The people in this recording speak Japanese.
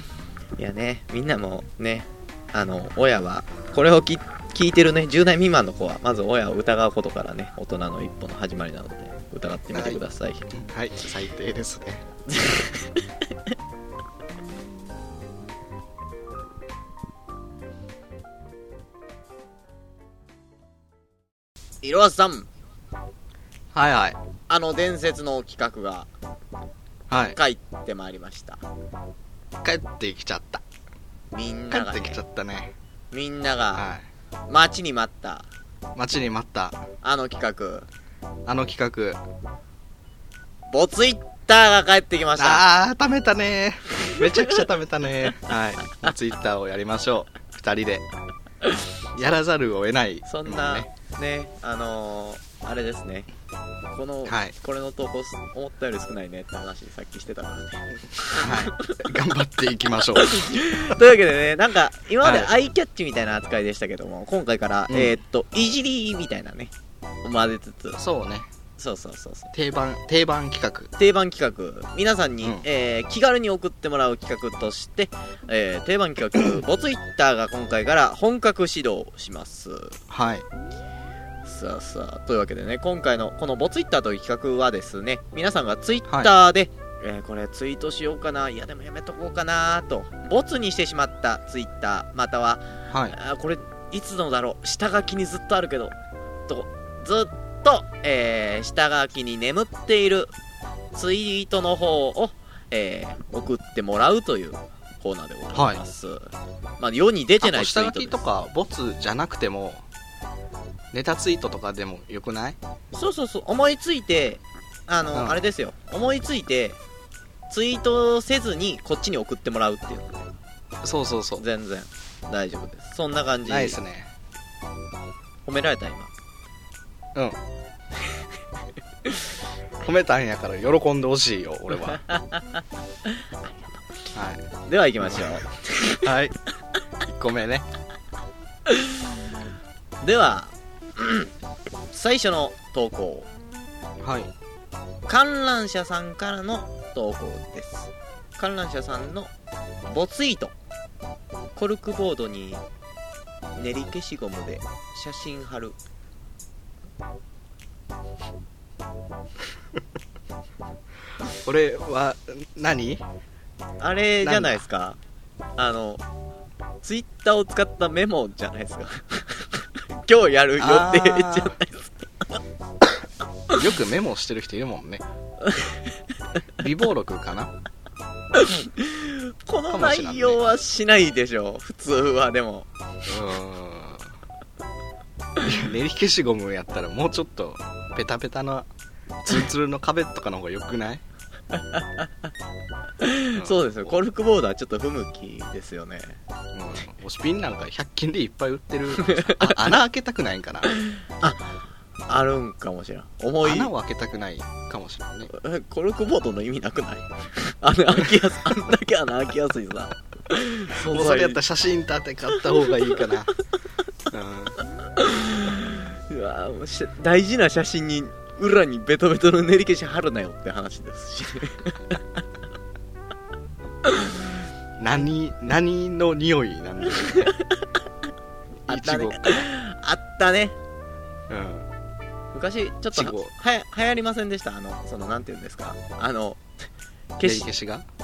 いいやねみんなもねあの親はこれをき聞いてるね10代未満の子はまず親を疑うことからね大人の一歩の始まりなので疑ってみてください、はい最低ですねいろはさんはいはいあの伝説の企画がはい帰ってまいりました帰ってきちゃったみんな帰が、ってねきちゃったねみんながはい待ちに待った待ちに待ったあの企あの企画画ボツイッターが帰ってきましたああー貯めたねめちゃくちゃ貯めたねはいツイッターをやりましょう2人でやらざるを得ないそんもなねねあのー、あれですねこの、はいこれの投稿す思ったより少ないねって話さっきしてたからね はい、頑張っていきましょうというわけでねなんか今まではいアイキャッチみたいな扱いでしたけども今回から、うんえーっといじりみたいなね混ぜつつそうねそうそうそうそう定番定番企定番企画皆さんに、うんえー気軽に送ってもらう企画として、えー定番企画ボツイッターが今回から本格始動します画はいさあさあというわけでね今回のこのボツイッターという企画はですね皆さんがツイッターで、えーこれツイートしようかないやでもやめとこうかなとボツにしてしまったツイッターまたははいあーこれいつのだろう下書きにずっとあるけどとずっと、えー下書きに眠っているツイートの方を、えー送ってもらうというコーナーでございます、まあ世に出てあなといツイ下書ートですきとかボツじゃなくてもネタツイートとかでもよくないそうそうそう思いついてあの、うんあれですよ思いついてツイートせずにこっちに送ってもらうっていうのでそうそうそう全然大丈夫ですそんな感じないです褒ねめられた今うん褒めたんやから喜んでほしいよ俺 ははいでは行きましょうはい。1個目ね。では、うん最初の投稿はい。観覧車さんからの投稿です観覧車さんのボツイートコルクボードに練り消しゴムで写真貼るこれは、何あれじゃないですかあのツイッターを使ったメモじゃないですか 今日やる予定じゃないあ よくメモしてる人いるもんね。微暴録かなこのかもしらん内ね容はしないでしょ普通はでもうーん。練り消しゴムやったらもうちょっとペタペタのツルツルの壁とかの方がよ くない、んそうですよコルクボードはちょっと不向きですよねうん、押しピンなんか100均でいっぱい売ってるあ穴開けたくないんかなあるんかもしれん思い穴を開けたくないかもしれないねえコルクボードの意味なくない あの開きやすあんだけ穴開きやすいさ 素もうそれやったら写真立て買った方がいいかな、うんうわもうし大事な写真に裏にベトベトの練り消し貼るなよって話ですし 何何の匂いなんでしょうねあいっちたごねか、あったねうん、昔ちょっといちごはや流行りませんでしたあのそのなんていうんですかあの消練りし消しが、